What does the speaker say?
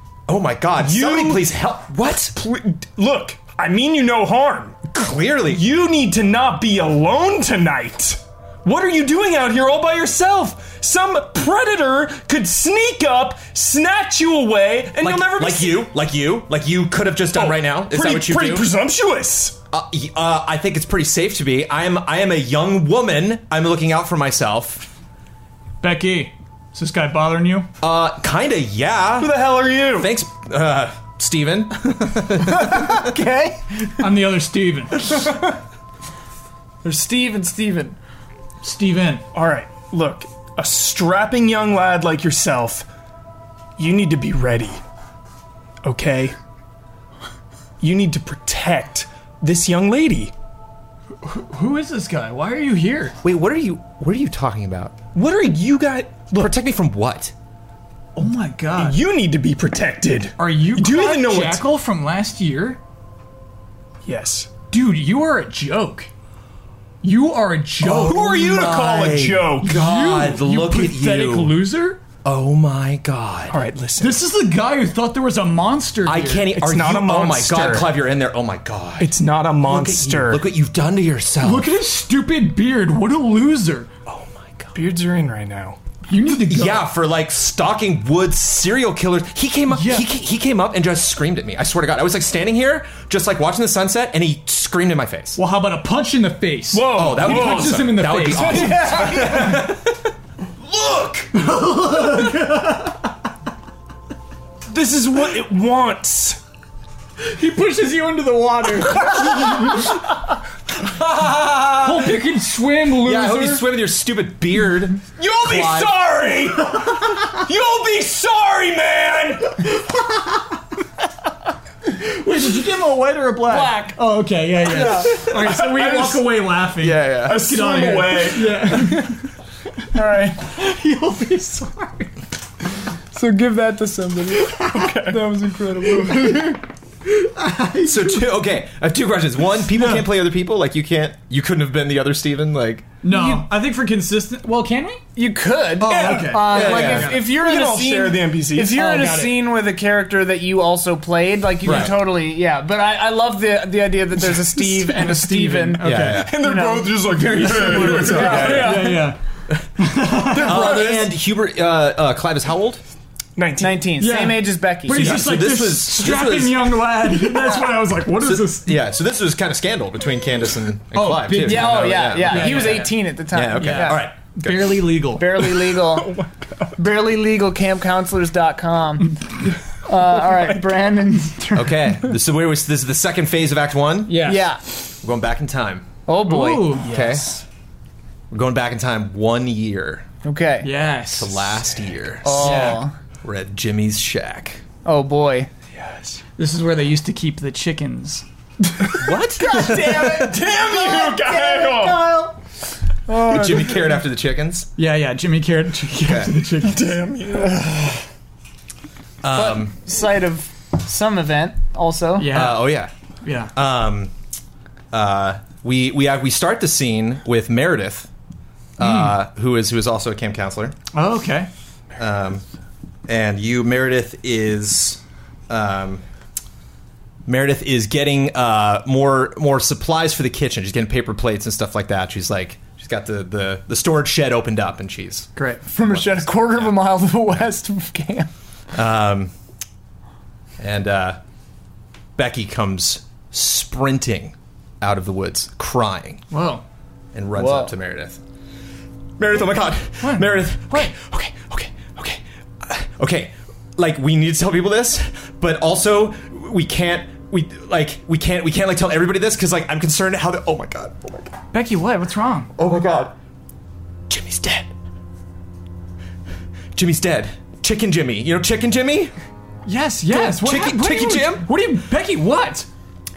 Oh my god. You- Somebody please help. What? Pl- Look, I mean you no harm. Clearly. You need to not be alone tonight. What are you doing out here all by yourself? Some predator could sneak up, snatch you away, and like, you'll never be Oh, like you, like you, like you could have just done right now. Is pretty, that what you pretty do? presumptuous. uh, y- uh, I think it's pretty safe to be. I am. I am a young woman. I'm looking out for myself. Becky, is this guy bothering you? Uh, kinda, Who yeah. the hell are you? Thanks, uh, Steven. Okay. I'm the other Steven. There's Steve and Steven. Steven. all right, look, a strapping young lad like yourself, you need to be ready. Okay? You need to protect this young lady. Who is this guy? Why are you here? Wait, what are you? What are you talking about? What are you guys? Look, Protect me from what? Oh my god. you need to be protected. are you Do you Clark even know what's- Jackal from last year? Yes. Dude, you are a joke. You are a joke. Who are you to call a my joke? God, you, look you at pathetic you. loser. Oh my god. All right, listen. This is the guy who thought there was a monster. I here. can't. e- It's are not you- a monster. Oh my god, Clive, you're in there. Oh my god. it's not a monster. Look what you've done to yourself. Look at his stupid beard. What a loser. oh my god. Beards are in right now. You need to go. Yeah, for like stalking wood serial killers. He came up. Yeah. He, he came up and just screamed at me. I swear to God, I was like standing here, just like watching the sunset, and he screamed in my face. Well, how about a punch in the face? Whoa. Oh, that would whoa. be punches awesome. him in the that face. would be awesome. This is what it wants. He pushes you into the water. Hope you can swim, loser. Yeah, I hope you swim with your stupid beard. You'll Clive. be sorry. You'll be sorry, man. Wait, did you give him a white or a Black. black? Oh, okay, yeah, yeah. All right, so we walk just- away laughing. yeah, I Get out swim of here. away. Yeah. All right. You'll be sorry. So give that to somebody. That was incredible. yeah. So two. Okay, I have two questions. One, people can't play other people. Like you can't. You couldn't have been the other Steven. Like No, I think for consistent. Well, can we? You could. Oh, Uh, okay. Yeah, like yeah, if, yeah. if you're in can a all scene, share the NPCs. if you're Oh, in a got it. scene with a character that you also played, like you Right. can totally, yeah. But I, I love the the idea that there's a Steve and a Steven. Okay. yeah. And they're know. both just like very similar. Yeah, yeah. Oh, Uh, and Hubert uh, uh, Clive is how old? Nineteen. Nineteen, Yeah. same age as Becky. But he's Yeah, just so like this this, was- this strapping was- young lad. That's what I was like, what is this? Yeah. So this was kind of scandal between Candace and, and Oh, Clive big- too. yeah, oh yeah, yeah. Yeah, He was yeah, yeah. 18 at the time. Yeah, okay. All right. Good. Barely legal. Barely legal. Barely legal. Campcounselors.com. Uh, all right, Brandon. Okay. This is where we. This is the second phase of Act One. yeah. Yeah. We're going back in time. Oh boy. Ooh. Okay. We're going back in time one year. Okay. Yes. Last year. Oh. We're at Jimmy's shack. Oh boy. This is where they used to keep the chickens. What? Damn it, Oh, Damn you, Kyle. Kyle. Oh. Jimmy cared after the chickens. Yeah, yeah. Jimmy carried the chickens. Damn you. Um, Site of some event also. Yeah. uh, oh yeah. yeah. Um, uh, we we have, we start the scene with Meredith, uh, Hmm. who is who is also a camp counselor, oh, okay. um, and you Meredith is. Um, Meredith is getting uh, more more supplies for the kitchen. She's getting paper plates and stuff like that. She's like she's got the, the, the storage shed opened up, and she's Great. From a shed a quarter of a mile to the west of camp. Um, and uh, Becky comes sprinting out of the woods, crying, Whoa. and runs Whoa. up to Meredith. Meredith, oh my god, Meredith, okay, okay, okay, okay, Uh, okay. Like we need to tell people this, but also we can't. We like we can't we can't like tell everybody this because like I'm concerned how the oh my god oh my god Becky, what? What's wrong? oh my god Jimmy's dead Jimmy's dead. Chicken Jimmy. You know Chicken Jimmy? Yes, yes. What, Chicky- hap- what do Chicky you- Jim? What do you, Becky? What?